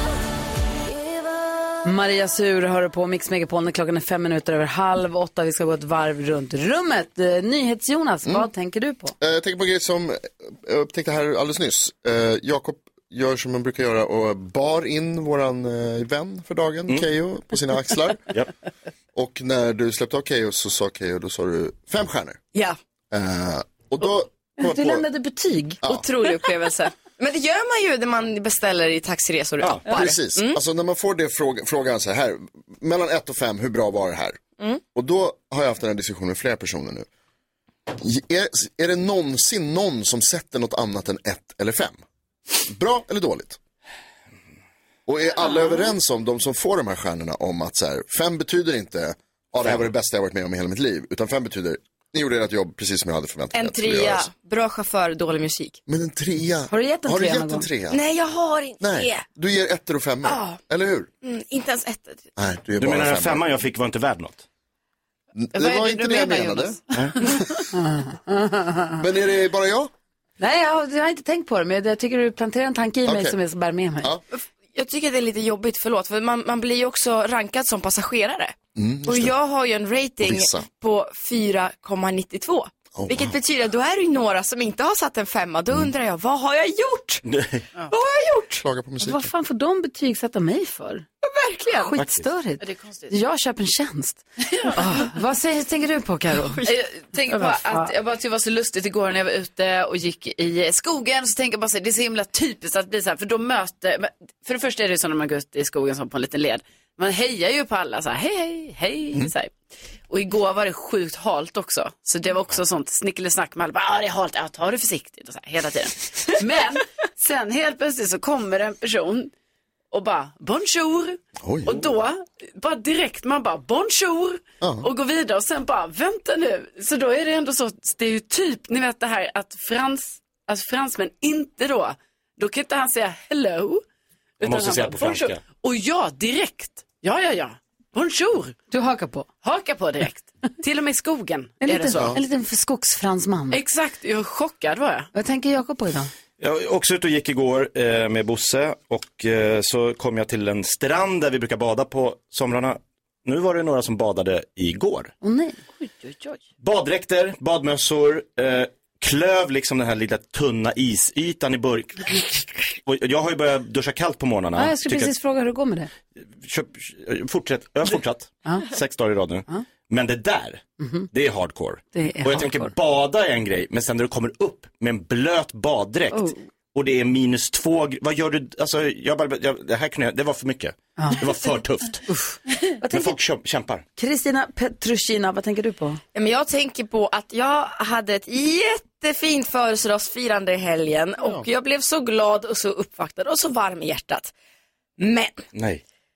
Maria Sur hör på Mix Megapol när klockan är fem minuter över halv åtta. Vi ska gå ett varv runt rummet. Eh, NyhetsJonas, vad tänker du på? Eh, Jag tänker på en grej som jag upptäckte här alldeles nyss. Eh, Jakob gör som man brukar göra och bar in våran eh, vän för dagen, mm. Keyyo, på sina axlar. Och när du släppte av Keyyo så sa Keyyo, då sa du fem stjärnor. Ja. Eh, och då kom jag Du på- lämnade betyg. Otrolig upplevelse. Men det gör man ju när man beställer i taxiresor och Ja, appar. precis. Alltså när man får det fråga, frågan så här, mellan 1 och 5, hur bra var det här? Mm. Och då har jag haft den här diskussionen med flera personer nu. J- Är, är det någonsin någon som sätter något annat än 1 eller 5? Bra eller dåligt? Och är alla överens om, de som får de här stjärnorna, om att så här, 5 betyder inte, ja det här var det bästa jag varit med om i hela mitt liv, utan 5 betyder, ni gjorde ert jobb precis som jag hade förväntat mig En att det skulle trea, göras." bra chaufför, dålig musik. Men en trea. Har du gett en Har du trea gett någon en gång? trea? Nej, jag har inte Nej, det. du ger ettor och femmor, Ja. eller hur? Mm, inte ens ett. Nej, du är Du bara menar den femma. femman jag fick var inte värd något? Det var inte det jag menade. Men är det bara jag? Nej, jag har, jag har inte tänkt på det, men jag tycker du planterar en tanke i mig Okej. som jag bär med mig. Jag tycker att det är lite jobbigt, förlåt, för man, man blir ju också rankad som passagerare. och jag har ju en rating Vissa. på 4,92. Oh. vilket betyder att då är det ju några som inte har satt en femma. Mm. Då undrar jag, vad har jag gjort? Vad har jag gjort? Klaga på musiken. Vad fan får de betygsätta mig för? Verkligen. Skitstörigt. det är konstigt. Jag köper en tjänst. Ah, vad säger, tänker du på, Karo? Eh, Jag tänker på Vad fan. att jag bara tyckte det var så lustigt igår när jag var ute och gick i eh, skogen. Så tänker jag bara så här, det är så himla typiskt att bli så här, för då möter, men för det första är det ju så när man går ut i skogen som på en liten led. Man hejar ju på alla så här, hej, hej, hej. Så här. Och igår var det sjukt halt också. Så det var också sånt snickelsnack med alla, bara, ah, det är halt, ja, ta det försiktigt och så här, hela tiden. Men sen helt plötsligt så kommer en person och bara, bonjour. Och då, bara direkt, man bara bonjour och går vidare och sen bara vänta nu. Så då är det ändå så stereotyp, ni vet det här att frans, att fransmän inte då, då kan inte han säga hello. utan måste han säga bara, på franska. "Bonjour." Och ja, direkt. Ja, ja, ja. Bonjour. Du hakar på. Hakar på direkt. Till och med i skogen En är det så. liten, en liten skogsfransman. Exakt, jag är chockad var jag. Vad tänker Jakob på idag? Jag var också ute och gick igår eh, med Bosse och eh, så kom jag till en strand där vi brukar bada på somrarna. Nu var det några som badade igår. Åh nej. Baddräkter, badmössor, eh, klöv liksom den här lilla tunna isytan i burk. Och jag har ju börjat duscha kallt på morgnarna. Ja, jag skulle Tycker precis fråga hur det går med det. att, köp, fortsätt, jag har fortsatt Ja. Mhm. sex dagar i rad nu. Men det där, det är hardcore. Det är och jag hardcore. tänker bada är en grej, men sen när du kommer upp med en blöt baddräkt Oh. och det är minus två, gr- vad gör du? Alltså, jag bara, jag, det här kunde jag, det var för mycket. Det var för tufft. men folk kämp- kämpar. Kristina Petrushina, vad tänker du på? Ja, men jag tänker på att jag hade ett jättefint födelsedagsfirande i helgen och jag blev så glad och så uppvaktad och så varm i hjärtat. Men Nej.